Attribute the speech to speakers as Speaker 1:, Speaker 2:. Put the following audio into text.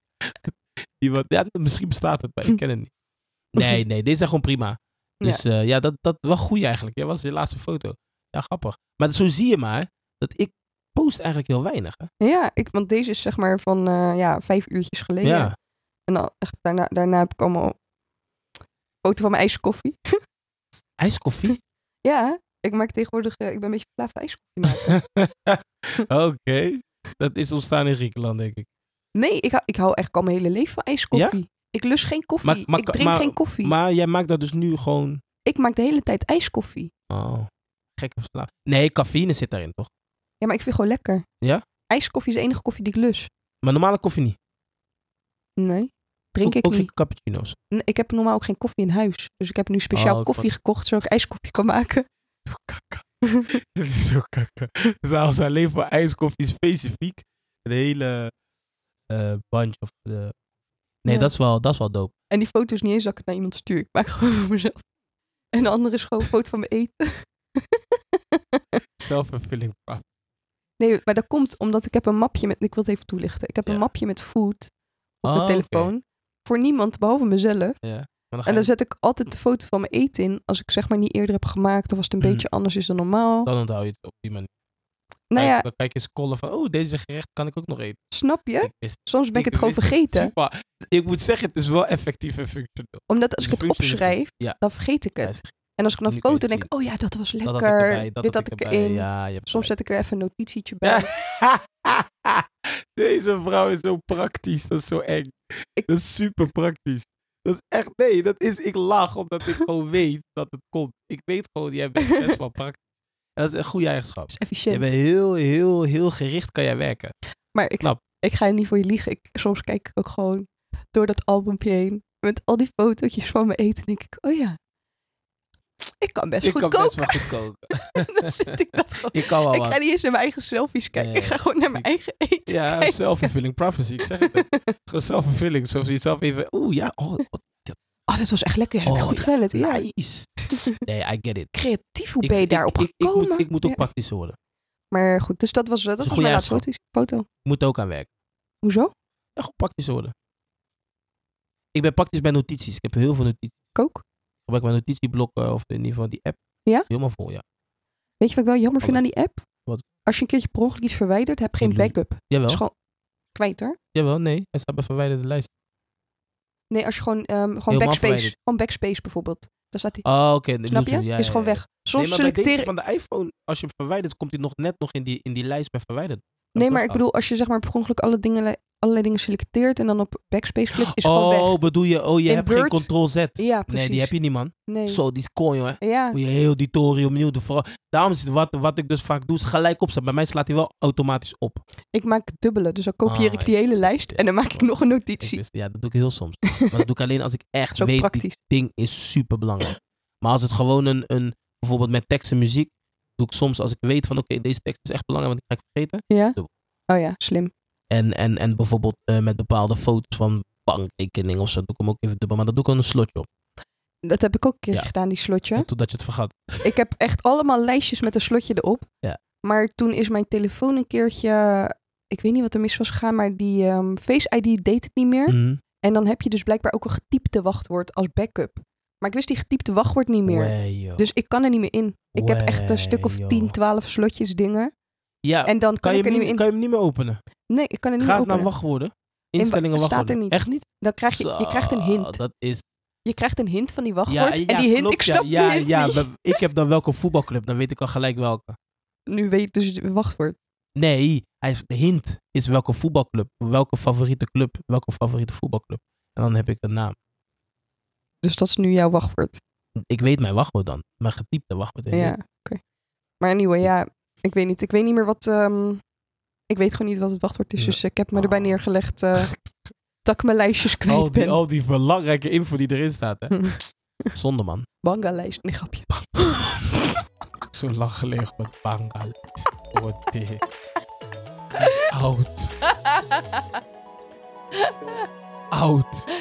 Speaker 1: Die wat, ja, misschien bestaat het, maar ik ken het niet. Nee, nee, deze zijn gewoon prima. Dus ja, ja dat, dat wel goed eigenlijk. Ja, was je laatste foto. Ja, grappig. Maar zo zie je maar dat ik post eigenlijk heel weinig. Hè?
Speaker 2: Ja, ik, want deze is zeg maar van eh, ja, vijf uurtjes geleden.
Speaker 1: Ja.
Speaker 2: En dan, echt, daarna, daarna heb ik allemaal foto van mijn ijskoffie.
Speaker 1: Ijskoffie?
Speaker 2: Ja, Ik maak tegenwoordig, eh, ik ben een beetje verslaafd aan ijskoffie maken.
Speaker 1: Oké. Dat is ontstaan in Griekenland, denk ik.
Speaker 2: Nee, ik hou, ik hou echt al mijn hele leven van ijskoffie. Ik lust geen koffie.
Speaker 1: Maar- maar-
Speaker 2: ik drink
Speaker 1: maar-
Speaker 2: geen koffie.
Speaker 1: Maar jij maakt dat dus nu gewoon...
Speaker 2: ik maak de hele tijd ijskoffie.
Speaker 1: Oh, gekke verslaafd. Nee, cafeïne zit daarin, toch?
Speaker 2: Ja, maar ik vind het gewoon lekker.
Speaker 1: Ja?
Speaker 2: Ijskoffie is de enige koffie die ik lust.
Speaker 1: Maar normale koffie niet.
Speaker 2: Nee. Drink
Speaker 1: ook,
Speaker 2: ik
Speaker 1: ook
Speaker 2: niet.
Speaker 1: geen cappuccino's.
Speaker 2: Nee, Ik heb normaal ook geen koffie in huis. Dus ik heb nu speciaal
Speaker 1: Oh, ik
Speaker 2: koffie gekocht, zodat ik ijskoffie kan maken.
Speaker 1: Dit is zo kakker. Zelfs alleen voor ijskoffie specifiek. De hele eh bunch of de... Nee,
Speaker 2: Ja.
Speaker 1: dat, is wel, dat is wel dope.
Speaker 2: En die foto is niet eens dat ik het naar iemand stuur. Ik maak gewoon voor mezelf. En de andere is gewoon een foto van mijn eten.
Speaker 1: Self-fulfilling prophecy.
Speaker 2: Nee, maar dat komt omdat ik heb een mapje met... Ik wil het even toelichten. Ik heb
Speaker 1: Ja.
Speaker 2: een mapje met food op
Speaker 1: Oh,
Speaker 2: mijn
Speaker 1: oké.
Speaker 2: telefoon. Voor niemand, behalve mezelf.
Speaker 1: Ja. Maar dan ga
Speaker 2: En dus
Speaker 1: je-
Speaker 2: dan zet ik altijd de foto van mijn eten in. Als ik zeg maar niet eerder heb gemaakt. Of als het een
Speaker 1: Mhm.
Speaker 2: beetje anders is dan normaal.
Speaker 1: dan onthoud je het op die manier.
Speaker 2: nou
Speaker 1: Kijk,
Speaker 2: ja,
Speaker 1: Dan kijk je scrollen van, oh, deze gerecht kan ik ook nog eten.
Speaker 2: snap je?
Speaker 1: Ik wist-
Speaker 2: Soms ben ik het gewoon
Speaker 1: wist
Speaker 2: vergeten.
Speaker 1: Super. Ik moet zeggen, het is wel effectief en functioneel.
Speaker 2: Omdat als ik
Speaker 1: De
Speaker 2: het
Speaker 1: functie is goed.
Speaker 2: opschrijf,
Speaker 1: Ja.
Speaker 2: dan vergeet ik het. En als ik dan
Speaker 1: Nu
Speaker 2: een
Speaker 1: kun je
Speaker 2: foto
Speaker 1: het
Speaker 2: denk, oh ja, dat was lekker.
Speaker 1: Dat had ik erbij, dat
Speaker 2: Dit
Speaker 1: had ik erbij.
Speaker 2: in.
Speaker 1: Ja, je hebt
Speaker 2: Soms zet
Speaker 1: gelijk.
Speaker 2: ik er even een notitietje bij.
Speaker 1: Ja. Deze vrouw is zo praktisch, dat is zo eng. Dat is super praktisch. Dat is echt, nee, dat is, ik lach omdat ik gewoon weet dat het komt. Ik weet gewoon, jij bent best wel praktisch. En dat is een goede eigenschap.
Speaker 2: Dat is
Speaker 1: Je
Speaker 2: efficiënt.
Speaker 1: bent heel, heel, heel gericht kan jij werken.
Speaker 2: Maar ik,
Speaker 1: knap.
Speaker 2: ik ga je niet voor je liegen. Ik, soms kijk ik ook gewoon door dat albumpje heen. Met al die fotootjes van mijn eten. denk ik, oh ja. Ik kan best
Speaker 1: ik
Speaker 2: goed
Speaker 1: kan
Speaker 2: koken.
Speaker 1: best wel goed koken.
Speaker 2: dan zit ik dat gewoon.
Speaker 1: Ik kan wel
Speaker 2: Ik
Speaker 1: wat.
Speaker 2: ga niet eens naar mijn eigen selfies kijken.
Speaker 1: Nee,
Speaker 2: ik ga gewoon naar mijn eigen eten.
Speaker 1: Ja,
Speaker 2: kijken.
Speaker 1: self-fulfilling prophecy. Ik zeg het. Het is gewoon self-fulfilling. Zoals je zelf even... Oeh, ja. Oh, oh,
Speaker 2: Oh, dat was echt lekker. Ja,
Speaker 1: Oh,
Speaker 2: goed gelet. Ja.
Speaker 1: nice. Nee, I get it.
Speaker 2: Creatief, hoe
Speaker 1: Ik-
Speaker 2: ben je
Speaker 1: ik-
Speaker 2: daarop
Speaker 1: ik, ik,
Speaker 2: gekomen?
Speaker 1: moet, ik moet ook
Speaker 2: Ja.
Speaker 1: praktisch worden.
Speaker 2: Maar goed, dus dat was, dat
Speaker 1: een
Speaker 2: was
Speaker 1: goede
Speaker 2: mijn laatste foto. foto.
Speaker 1: Ik moet er ook aan werken.
Speaker 2: Hoezo?
Speaker 1: Ja, gewoon praktisch worden. Ik ben praktisch bij notities. Ik heb heel veel notities.
Speaker 2: Kook?
Speaker 1: Ik gebruik mijn notitieblokken of in ieder geval die app.
Speaker 2: Ja?
Speaker 1: Helemaal vol, ja.
Speaker 2: Weet je wat ik wel jammer vind
Speaker 1: Alle-
Speaker 2: aan die app?
Speaker 1: Oh, Wat?
Speaker 2: Als je een keertje per ongeluk iets verwijdert, heb geen
Speaker 1: Dan doe je-
Speaker 2: backup. Dat
Speaker 1: Jawel,
Speaker 2: is gewoon kwijt hoor.
Speaker 1: jawel, nee. Hij staat bij verwijderde lijst.
Speaker 2: Nee, als je gewoon, ehm, gewoon
Speaker 1: Helemaal
Speaker 2: backspace.
Speaker 1: verwijderd.
Speaker 2: Gewoon backspace bijvoorbeeld. Dan staat die.
Speaker 1: Oh, oké. dat
Speaker 2: snap
Speaker 1: doet
Speaker 2: je?
Speaker 1: zo, ja,
Speaker 2: is
Speaker 1: ja,
Speaker 2: gewoon
Speaker 1: ja.
Speaker 2: weg. Soms
Speaker 1: nee, maar bij
Speaker 2: selecteer
Speaker 1: deze van de iPhone, als je hem verwijdert, komt hij nog net nog in die, in die lijst bij verwijderd. Dat
Speaker 2: Nee,
Speaker 1: is
Speaker 2: maar
Speaker 1: ook
Speaker 2: ik bedoel, als je zeg maar per ongeluk alle dingen, allerlei dingen selecteert en dan op backspace klikt, is het
Speaker 1: Oh,
Speaker 2: gewoon weg.
Speaker 1: bedoel je, oh, je
Speaker 2: In
Speaker 1: hebt
Speaker 2: Word-
Speaker 1: geen Ctrl Z.
Speaker 2: Ja, precies.
Speaker 1: Nee, die heb je niet, man.
Speaker 2: Nee. Ah.
Speaker 1: Zo, die is kooi, hoor.
Speaker 2: Ja,
Speaker 1: Moet je heel die toren opnieuw doen. Vooral, daarom is het wat, wat ik dus vaak doe, is gelijk opzetten. Bij mij slaat hij wel automatisch op.
Speaker 2: ik maak dubbele, dus dan kopieer
Speaker 1: Ah,
Speaker 2: ik die hele lijst en dan maak ik nog een
Speaker 1: Ik
Speaker 2: notitie.
Speaker 1: wist- ja, dat doe ik heel soms. Maar dat doe ik alleen als ik echt
Speaker 2: Zo
Speaker 1: weet,
Speaker 2: praktisch.
Speaker 1: dit ding is super belangrijk. Maar als het gewoon een, een, bijvoorbeeld met tekst en muziek, doe ik soms als ik weet van, oké, deze tekst is echt belangrijk, want die ga ik vergeten.
Speaker 2: Ja?
Speaker 1: Dubbel.
Speaker 2: Oh ja, slim.
Speaker 1: En, en, en bijvoorbeeld eh, met bepaalde foto's van bankrekening of zo, doe ik hem ook even dubbel. Maar dat doe ik wel een slotje op,
Speaker 2: Dat heb ik ook een keer
Speaker 1: Ja.
Speaker 2: gedaan, die slotje.
Speaker 1: totdat je het vergat.
Speaker 2: Ik heb echt allemaal lijstjes met een slotje erop.
Speaker 1: Ja.
Speaker 2: Maar toen is mijn telefoon een keertje, ik weet niet wat er mis was gegaan, maar die ehm, Face ID deed het niet meer.
Speaker 1: Mhm.
Speaker 2: En dan heb je dus blijkbaar ook een getypte wachtwoord als backup. Maar ik wist die getypte wachtwoord niet meer.
Speaker 1: Wee, joh.
Speaker 2: Dus ik kan er niet meer in. Ik heb echt een stuk of
Speaker 1: Wee, joh.
Speaker 2: 10, 12 slotjes dingen.
Speaker 1: ja,
Speaker 2: En dan kan,
Speaker 1: kan, je
Speaker 2: ik er
Speaker 1: hem
Speaker 2: niet meer
Speaker 1: niet,
Speaker 2: in.
Speaker 1: kan je hem niet meer openen?
Speaker 2: Nee, ik kan er niet
Speaker 1: Ga
Speaker 2: meer
Speaker 1: eens
Speaker 2: openen.
Speaker 1: naar wachtwoorden.
Speaker 2: wa-
Speaker 1: Instellingen
Speaker 2: staat er
Speaker 1: wachtwoorden.
Speaker 2: niet.
Speaker 1: Echt niet?
Speaker 2: Dan krijg je, je krijgt een
Speaker 1: Zo,
Speaker 2: hint.
Speaker 1: Dat is
Speaker 2: Je krijgt een hint van die wachtwoord.
Speaker 1: Ja,
Speaker 2: en
Speaker 1: ja,
Speaker 2: die hint,
Speaker 1: klopt,
Speaker 2: ik snap
Speaker 1: ja, ja,
Speaker 2: die hint
Speaker 1: ja,
Speaker 2: niet.
Speaker 1: we- Ik heb dan welke voetbalclub, dan weet ik al gelijk welke.
Speaker 2: Nu weet je dus het wachtwoord.
Speaker 1: Nee, hij is, de hint is welke voetbalclub, welke favoriete club, welke favoriete voetbalclub. En dan heb ik een naam.
Speaker 2: Dus dat is nu jouw wachtwoord.
Speaker 1: Ik weet mijn wachtwoord dan, mijn getypte wachtwoord.
Speaker 2: Ja, oké. Maar anyway, ja, ik weet niet. Ik weet niet meer wat... ehm, ik weet gewoon niet wat het wachtwoord is.
Speaker 1: Ja.
Speaker 2: Dus ik heb me erbij
Speaker 1: Oh.
Speaker 2: neergelegd eh, dat ik mijn lijstjes kwijt
Speaker 1: Al die,
Speaker 2: ben.
Speaker 1: al die belangrijke info die erin staat, hè. Zonde, man.
Speaker 2: Banga-lijst. Nee, grapje.
Speaker 1: Zo lang gelegen met Bangal. Oh, dit. Oud. Oud.